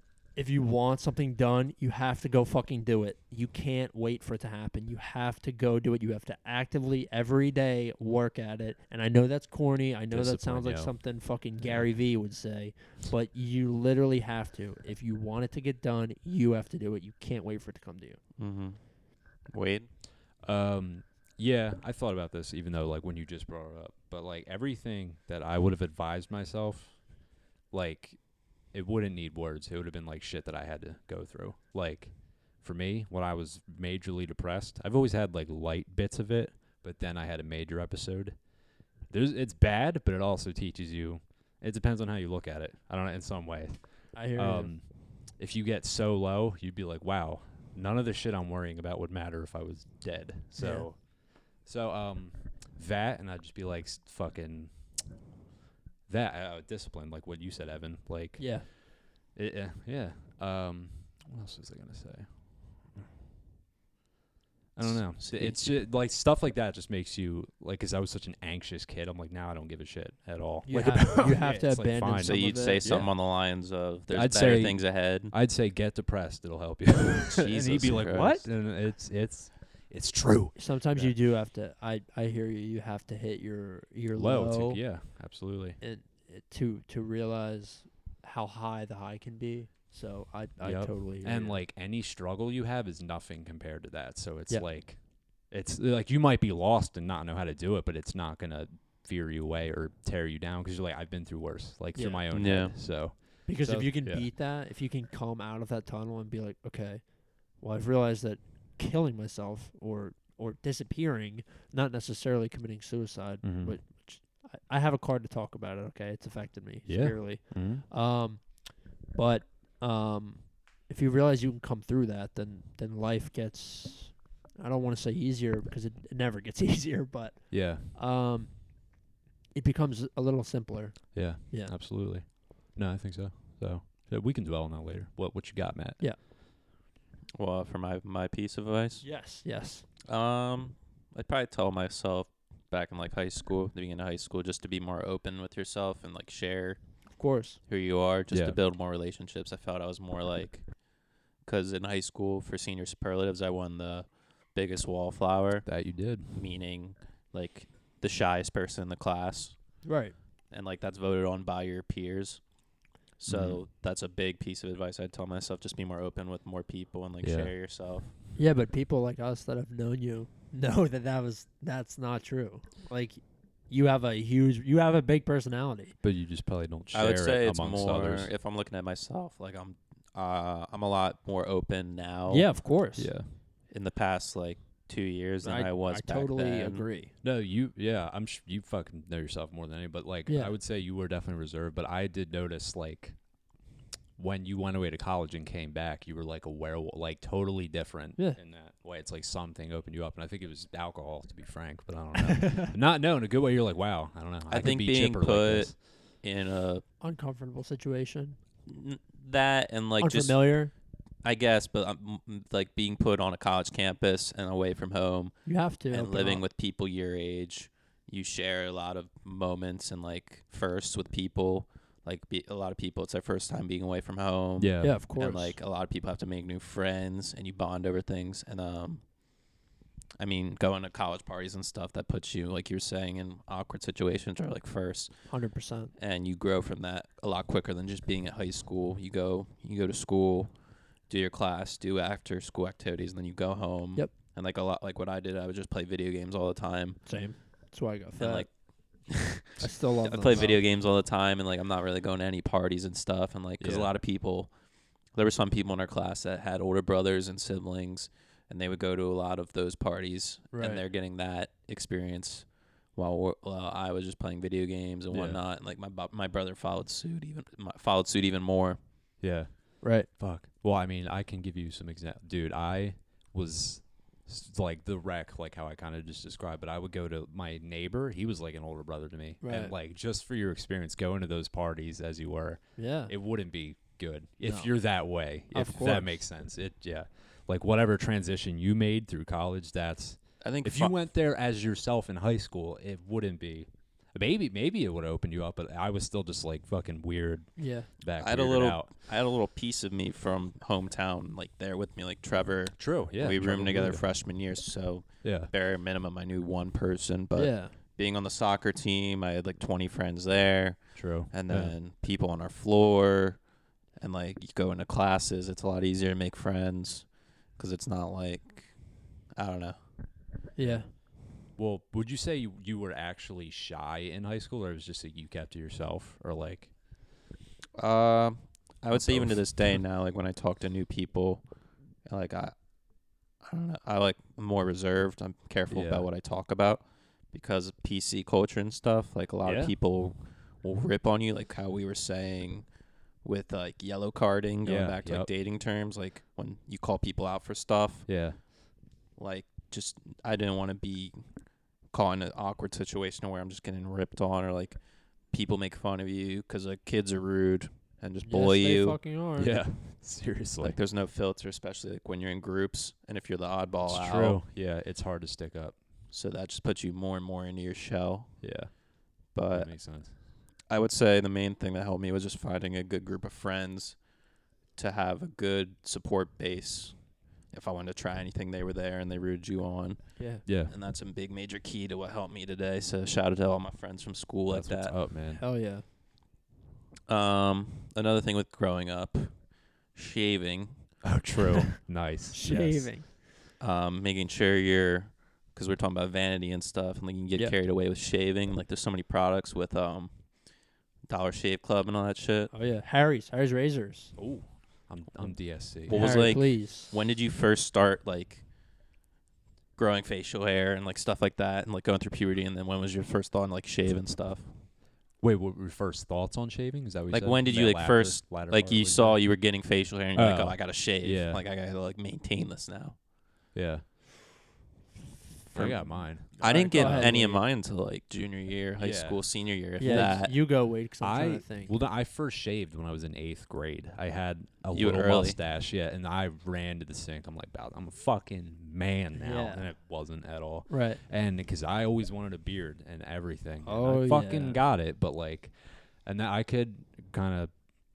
if you want something done, you have to go fucking do it. You can't wait for it to happen. You have to go do it. You have to actively every day work at it. And I know that's corny. I know that Discipline, sounds like yeah. something fucking Gary Vee would say, but you literally have to. If you want it to get done, you have to do it. You can't wait for it to come to you. Mm-hmm. Wait. Um, yeah, I thought about this, even though like when you just brought it up, but like everything that I would have advised myself, like it wouldn't need words. It would have been like shit that I had to go through. Like for me, when I was majorly depressed, I've always had like light bits of it, but then I had a major episode. There's it's bad, but it also teaches you. It depends on how you look at it. I don't know in some way I hear um, if you get so low, you'd be like, wow, none of the shit I'm worrying about would matter if I was dead. So, so um, that, and I'd just be like, s- fucking that uh, discipline, like what you said, Evan. Like, Yeah. it, uh, yeah. Um, what else was I gonna say? I don't know. S- Th- It's just, like stuff like that just makes you like, cause I was such an anxious kid. I'm like now I don't give a shit at all. You like have- about you it. have to It's, like, abandon fine. So some you'd of say it, something yeah. on the lines of "There's I'd better say- things ahead." I'd say get depressed. It'll help you. and he'd Jesus be like, Christ. "What?" And it's it's it's true. Sometimes Yeah. you do have to. I I hear you. You have to hit your your low, Low, to- yeah, absolutely. and uh, to to realize how high the high can be. So I I Yep. totally hear And you. like any struggle you have is nothing compared to that. So it's Yeah. like it's like you might be lost and not know how to do it, but it's not gonna fear you away or tear you down because you're like I've been through worse, like Yeah. through my own Yeah. head. So because so- if you can yeah. beat that, if you can come out of that tunnel and be like, okay, well I've realized that killing myself or or disappearing, not necessarily committing suicide, Mhm. but which I, I have a card to talk about it. Okay, it's affected me Yeah. severely. Um, but um, if you realize you can come through that, then then life gets. I don't want to say easier because it, it never gets easier, but yeah, um, it becomes a little simpler. yeah, Yeah. absolutely. No, I think so. So yeah, we can dwell on that later. What what you got, Matt? Well, for my my piece of advice, Yes. Yes. Um, I'd probably tell myself back in like high school, the beginning of high school, just to be more open with yourself and like share Of course. who you are, just Yeah. to build more relationships. I felt I was more like, because in high school for senior superlatives, I won the biggest wallflower, That you did. meaning like the shyest person in the class, Right. and like that's voted on by your peers. So Mm-hmm. that's a big piece of advice I'd tell myself: just be more open with more people and like Yeah. share yourself. Yeah, but people like us that have known you know that that was that's not true. Like, you have a huge, you have a big personality. But you just probably don't share I would say it it's amongst more others. if I'm looking at myself, like I'm uh I'm a lot more open now Yeah, of course. Yeah. in the past like two years than I, was I back totally then. agree. No, you yeah, I'm sh- you fucking know yourself more than any, but like Yeah. I would say you were definitely reserved, but I did notice like when you went away to college and came back, you were like a werewolf, like totally different Yeah. in that way. It's like something opened you up, and I think it was alcohol, to be frank, but I don't know. Not no, in a good way. You're like, wow, I don't know. I could think be being chipper like put this. In a Uncomfortable situation. n- that and like just Unfamiliar. I guess, but um, m- like being put on a college campus and away from home you have to. and open living up. with people your age, you share a lot of moments and like firsts with people. Like be, a lot of people, it's their first time being away from home. yeah, Yeah, of course. and like a lot of people have to make new friends and you bond over things and um i mean going to college parties and stuff that puts you like you're saying in awkward situations or like first hundred percent. and you grow from that a lot quicker than just being at high school you go you go to school do your class do after school activities and then you go home Yep. and like a lot like what i did i would just play video games all the time Same. That's why I got and fat. like I still love. I them, play though. video games all the time, and like I'm not really going to any parties and stuff. And like, because a Yeah. lot of people, there were some people in our class that had older brothers and siblings, and they would go to a lot of those parties, Right. and they're getting that experience while, we're- while I was just playing video games and Yeah. whatnot. And like my bu- my brother followed suit even my, followed suit even more. yeah. Right. Fuck. Well, I mean, I can give you some example. Dude, I was s- like the wreck, like how I kind of just described. But I would go to my neighbor. He was like an older brother to me, Right. and like just for your experience, going to those parties as you were, Yeah. it wouldn't be good if Uh. No. you're that way. Of if course. that makes sense, it yeah. Like whatever transition you made through college, that's I think if fo- you went there as yourself in high school, it wouldn't be. I Maybe maybe it would have opened you up, but I was still just like fucking weird Yeah. back. I had a weirded little- out. I had a little piece of me from hometown, like there with me, like Trevor. True. Yeah. we Trevor roomed together Luda. freshman year, so yeah. bare minimum I knew one person. But yeah. being on the soccer team, I had like 20 friends there, True. and Yeah. then people on our floor, and like you go into classes. It's a lot easier to make friends because it's not like I don't know. Yeah. Well, would you say you, you were actually shy in high school, or it was just that you kept to yourself, or like Um, I would say even to Uh, both. this day now, like when I talk to new people, like I, I don't know, I like I'm more reserved. I'm careful Yeah. about what I talk about because of PC culture and stuff. Like a lot Yeah. of people will rip on you, like how we were saying with like yellow carding, going Yeah, back to yep. like dating terms, like when you call people out for stuff, yeah, like just I didn't want to be caught in an awkward situation where I'm just getting ripped on or like people make fun of you because like kids are rude and just bully yes, you. They fucking are. yeah, seriously, Like there's no filter, especially like when you're in groups and if you're the oddball it's out. true. Yeah, it's hard to stick up. So that just puts you more and more into your shell. Yeah, that But makes sense. I would say the main thing that helped me was just finding a good group of friends to have a good support base. If I wanted to try anything, they were there and they rooted you on. Yeah. Yeah, and that's a big major key to what helped me today. So shout out to all my friends from school that's like what's up, man. Hell yeah. that. Um, another thing with growing up, shaving, Oh, true. nice. Yes. Shaving. um, making sure you're, because we're talking about vanity and stuff, and like you can get Yeah. carried away with shaving. Like there's so many products with um, Dollar Shave Club and all that shit. Oh yeah. Harry's. Harry's razors. Oh, I'm I'm DSC. What was, Harry, like, please. When did you first start like growing facial hair and like stuff like that, and like going through puberty? And then when was your first thought on like shave and stuff? Wait, what were your first thoughts on shaving? Is that what you Like, said? when did That you, like, latter- first, latter Like part you was saw that? you were getting facial hair, and you're like, Oh. oh, I gotta shave. Yeah. Like I gotta like maintain this now. Yeah, I Um, got mine. I All didn't right, go get ahead, any of Wade. mine until like junior year, high Yeah. school, senior year. If Yeah. that, You go wait. Cause I'm trying I- to think. Well, no, I first shaved when I was in eighth grade. I had a You were little early. mustache, yeah, and I ran to the sink. I'm like, "Bow- I'm a fucking man now, Yeah. and it wasn't at all. right. And because I always wanted a beard and everything, and I Oh, fucking yeah. got it. But like, and that I could kind of.